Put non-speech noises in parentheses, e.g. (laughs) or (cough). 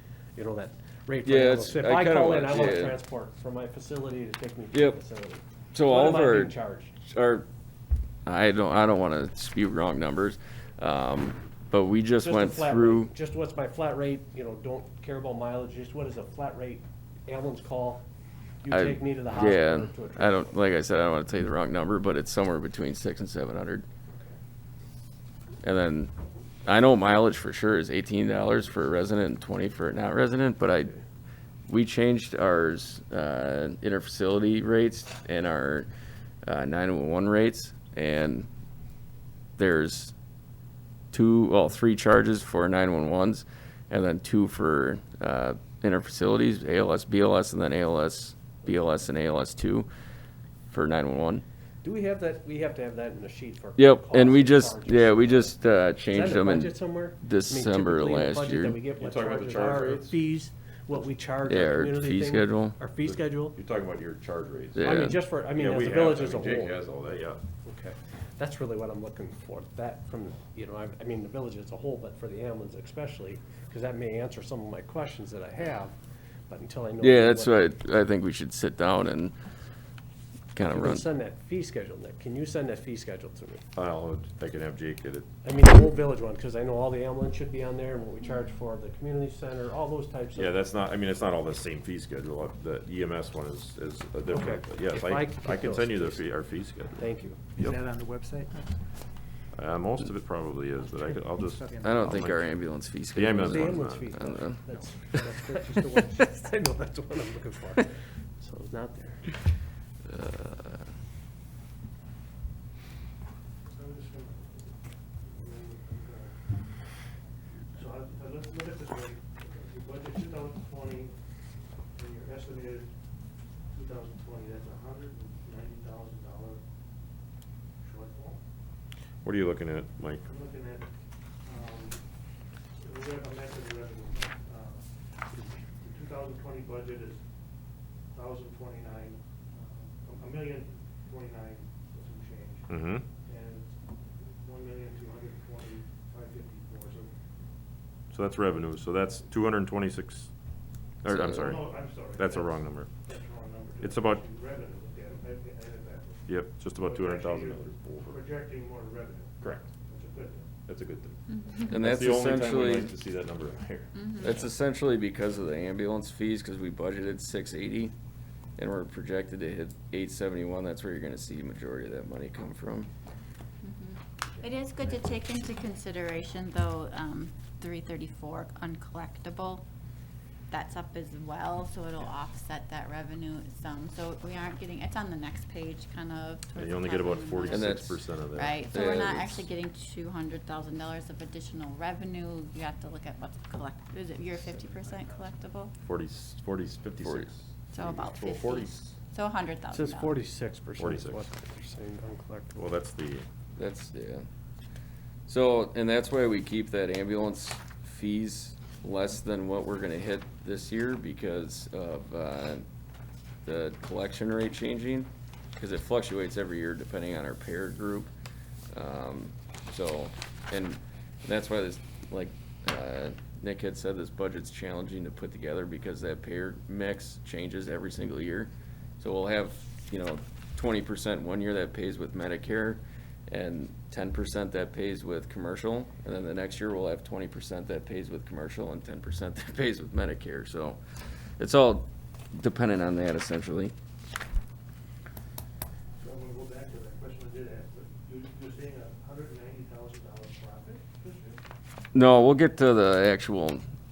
You know, that rate. for Yeah, animals. it's- If I I kinda call want- in, I want yeah. to transport from my facility to take me to Yep. the facility. So What all am of I our, being charged? our, I don't, I don't wanna spew wrong numbers, um, but we Just just a went flat rate. through. Just what's my flat rate, you know, don't care about mileage, just what is a flat rate ambulance call? You I- take me to the hospital or to a. Yeah, I don't, like I said, I don't wanna tell you the wrong number, but it's somewhere between six and seven hundred. And then, I know mileage for sure is eighteen dollars for a resident and twenty for a not resident, but I, we changed ours, uh, interfacility rates and our, uh, nine-one-one rates, and there's two, well, three charges for nine-one-ones, and then two for, uh, interfacilities, ALS, BLS, and then ALS, BLS and ALS two for nine-one-one. Do we have that, we have to have that in the sheet for. Yep, costs and we just, charges. yeah, we just, uh, Is that changed in the them budget and, somewhere? I mean, December typically in the last budget year. That we get You're what talking about the charges charge are, our rates? fees, what we charge. yeah, our community fee thing, schedule. Our fee schedule. You're talking about your charge rates. I Yeah. mean, just for, I mean, Yeah, as we the have. village I as a mean, Jake whole. has all that, yeah. Okay, that's really what I'm looking for, that from, you know, I, I mean, the village as a whole, but for the ambulance especially, because that may answer some of my questions that I have, but until I know. Yeah, that's what- right. I think we should sit down and kind You of can run. send that fee schedule, Nick, can you send that fee schedule to me? I'll, I can have Jake get it. I mean, the whole village one, because I know all the ambulance should be on there, and what we charge for the community center, all those types of. Yeah, that's not, I mean, it's not all the same fee schedule. Uh, The EMS one is, is a different, Okay. but yes, If I I, could I get can those send you the fees. fee, our fee schedule. Thank you. Is Yep. that on the website? Uh, most of it probably is, but I could, I'll just, Stuff in I there. don't think our ambulance fee schedule. ambulance is The one's on- ambulance fee, not- I don't know. that's, that's correct, just the one, (laughs) I know, that's the one I'm looking for, so it's not there. Uh, So I, I look, look at this rate, if you budget two thousand twenty, and your estimated two thousand twenty, that's a hundred and ninety thousand dollar shortfall. what are you looking at, Mike? I'm looking at, um, we have a method of revenue. Uh, The two thousand twenty budget is thousand twenty-nine, uh, a million twenty-nine, and some change. Mm-hmm. And one million two hundred twenty, five fifty-four, so So that's revenue, so that's two hundred and twenty-six, or, I'm So- sorry. No, I'm sorry. That's a wrong number. That's the wrong number. It's about- Revenue, yeah, I- I added that. Yep, just about So two hundred it's thousand actually dollars over. Projecting more revenue. Correct. That's a good thing. That's a good thing. Mm-hmm. And that's the only time we essentially, like To see that number higher. that's essentially because of the ambulance fees, because we budgeted six eighty and we're projected to hit eight seventy-one. That's where you're gonna see majority of that money come from. Mm-hmm. It is good to take into consideration, though, um, three thirty-four uncollectible, that's up as well, so it'll offset that revenue some, so we aren't getting, it's on the next page, kind of. And towards you only the get top about of the And forty-six that's- percent of that. Right, so we're Yeah, not that's- actually getting two hundred thousand dollars of additional revenue, you have to look at what's collect, is it your fifty percent collectible? Forty, forty, fifty-six. So about Well, fifty, forty- so a hundred thousand It dollars. says forty-six percent is 46. what they're saying uncollectible. Well, that's the, That's, yeah. So, and that's why we keep that ambulance fees less than what we're gonna hit this year because of, uh, the collection rate changing, cause it fluctuates every year depending on our payer group. Um, so, and that's why this, like, uh, Nick had said, this budget's challenging to put together because that payer mix changes every single year. So we'll have, you know, twenty percent one year that pays with Medicare and ten percent that pays with commercial. And then the next year we'll have twenty percent that pays with commercial and ten percent (laughs) that pays with Medicare. So it's all dependent on that essentially. So I'm gonna go back to that question I did ask, but you, you're saying a hundred and ninety thousand dollar profit this year? No, we'll get to the actual,